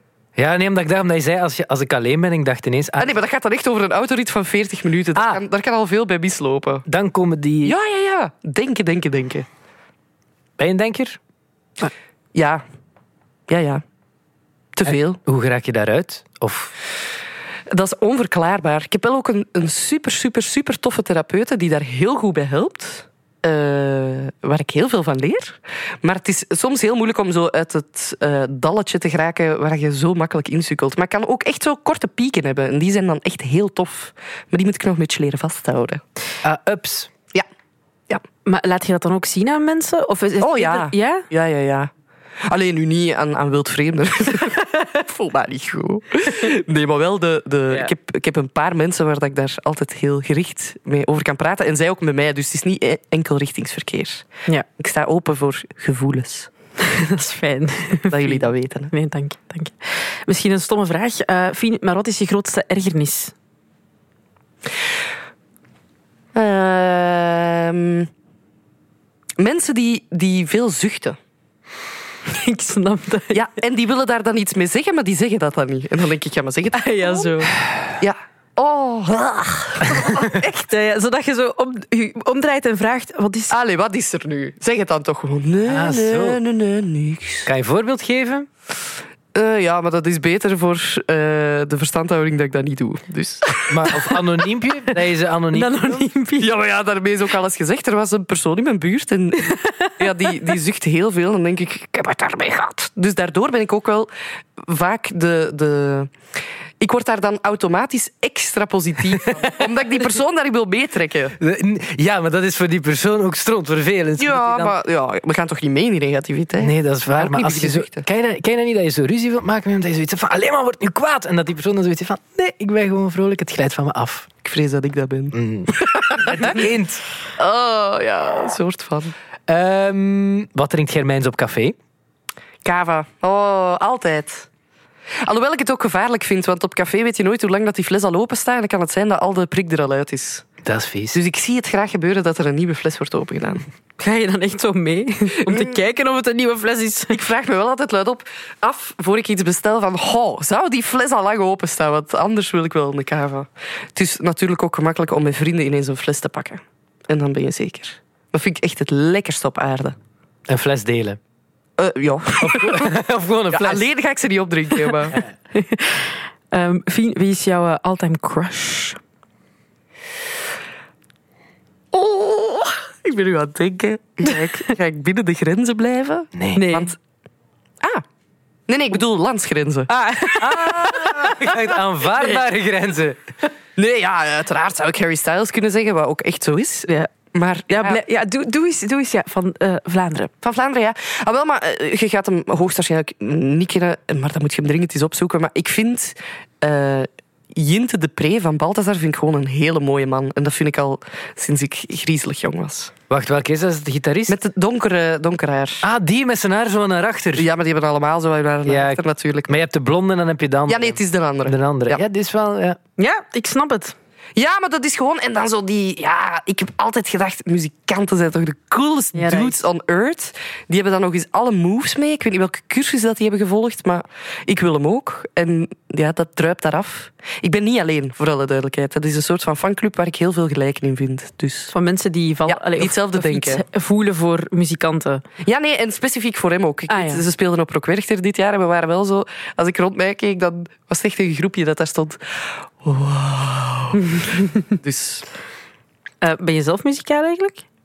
Ja, nee, omdat ik dacht, omdat je zei, als, je, als ik alleen ben, ik dacht ineens... ah, Ah, nee, maar dat gaat dan echt over een autorit van 40 minuten. Daar, Ah. kan, daar kan al veel bij mislopen. Dan komen die... Ja, ja, ja. Denken, denken, denken. Ben je een denker? Ja. Ja, ja. Te veel. Hoe raak je daaruit? Of... Dat is onverklaarbaar. Ik heb wel ook een, een super, super, super toffe therapeute die daar heel goed bij helpt. eh, waar ik heel veel van leer. Maar het is soms heel moeilijk om zo uit het eh, dalletje te geraken waar je zo makkelijk insukkelt. Maar ik kan ook echt zo korte pieken hebben. En die zijn dan echt heel tof. Maar die moet ik nog een beetje leren vasthouden. Ah, ups. Ja. Ja. Maar laat je dat dan ook zien aan mensen? Of is, is- Oh, ja. Ja? Ja, ja, ja. Alleen nu niet aan, aan wildvreemden. Ik voel dat niet goed. Nee, maar wel, de, de, Ja. ik, heb, ik heb een paar mensen waar dat ik daar altijd heel gericht mee over kan praten. En zij ook met mij, dus het is niet e- enkel richtingsverkeer. Ja, Ik sta open voor gevoelens, dat is fijn. dat jullie dat weten. hè. Nee, dank je. Dank je. Misschien een stomme vraag. Eh Fien, maar wat is je grootste ergernis? Ehm, mensen die, die veel zuchten. Ik snap dat. Ja, en die willen daar dan iets mee zeggen, maar die zeggen dat dan niet. En dan denk ik, ja, maar zeg het. Ah, ja, zo. Ja. Oh, Echt, hè, ja. Zodat je zo om, je omdraait en vraagt, wat is... allee, wat is er nu? Zeg het dan toch gewoon. Nee, Ah, nee, zo. nee, nee, niks. Kan je een voorbeeld geven? Eh, ja, maar dat is beter voor eh, de verstandhouding dat ik dat niet doe. Dus. Maar, of anoniempje, dat je ze anoniem... Dan nog niet bier. Ja, maar ja, daarmee is ook alles gezegd. Er was een persoon in mijn buurt en ja, die, die zucht heel veel. En dan denk ik, ik heb het daarmee gehad. Dus daardoor ben ik ook wel vaak de... de ik word daar dan automatisch extra positief van. Omdat ik die persoon daarin wil meetrekken. Ja, maar dat is voor die persoon ook strontvervelend. Moet Ja, je dan- maar ja, we gaan toch niet mee in die negativiteit? Nee, dat is waar. Ook Maar niet als je zo, begezichten. ken, je dat, ken je dat niet dat je zo ruzie wilt maken met iemand, dat je zoiets hebt van alleen maar wordt nu kwaad. En dat die persoon dan zoiets heeft van nee, ik ben gewoon vrolijk, het glijdt van me af. Ik vrees dat ik dat ben. Het eend. Mm. Oh, ja, een soort van. Ehm, wat drinkt Germijns op café? Kava. Oh, altijd. Alhoewel ik het ook gevaarlijk vind, want op café weet je nooit hoe lang dat die fles al open staat. En dan kan het zijn dat al de prik er al uit is. Dat is vies. Dus ik zie het graag gebeuren dat er een nieuwe fles wordt opengedaan. Ga je dan echt zo mee? Om te kijken of het een nieuwe fles is. Ik vraag me wel altijd luid op af, voor ik iets bestel, van goh, zou die fles al lang openstaan? Want anders wil ik wel een kava. Het is natuurlijk ook gemakkelijk om met vrienden ineens een fles te pakken. En dan ben je zeker. Dat vind ik echt het lekkerste op aarde. Een fles delen. Eh, ja. of gewoon een Ja, fles. alleen ga ik ze niet opdrinken. Maar. Ehm, Fien, wie is jouw eh, all-time crush? Oh, ik ben nu aan het denken. Ga ik, ga ik binnen de grenzen blijven? Nee. Nee. Want- Ah. Nee, nee, ik bedoel landsgrenzen. Ik dacht, aanvaardbare grenzen. Nee, ja, uiteraard zou ik Harry Styles kunnen zeggen, wat ook echt zo is. ja. Maar Ja, blij- ja, doe, doe eens, doe eens ja, van eh, Vlaanderen. Van Vlaanderen, ja. Ah, wel, maar eh, je gaat hem hoogstwaarschijnlijk niet kennen, maar dan moet je hem dringend eens opzoeken. Maar ik vind eh Jinte de Pre van Balthazar vind ik gewoon een hele mooie man. En dat vind ik al sinds ik griezelig jong was. Wacht, welke is dat? Is het de gitarist? Met het donkere, donkere haar. Ah, die met zijn haar zo naar achter. Ja, maar die hebben allemaal zo naar een Ja, achter, ik- natuurlijk. Maar je hebt de blonde en dan heb je de andere. Ja, nee, het is de andere. De andere. Ja, Ja. dit is wel... Ja. Ja, ik snap het. Ja, maar dat is gewoon... En dan zo die... Ja, ik heb altijd gedacht, muzikanten zijn toch de coolest Ja, dat dudes on earth. Die hebben dan nog eens alle moves mee. Ik weet niet welke cursus dat die hebben gevolgd, maar ik wil hem ook. En ja, dat druipt daaraf. Ik ben niet alleen, voor alle duidelijkheid. Dat is een soort van fanclub waar ik heel veel gelijken in vind. Dus... Van mensen die van Ja, die hetzelfde denken. voelen voor muzikanten. Ja, nee, en specifiek voor hem ook. Ik Ah, weet, ja. Ze speelden op Rockwerchter dit jaar en we waren wel zo... Als ik rond mij keek, dan was het echt een groepje dat daar stond. Wow. dus... Eh, ben je zelf muzikaal eigenlijk?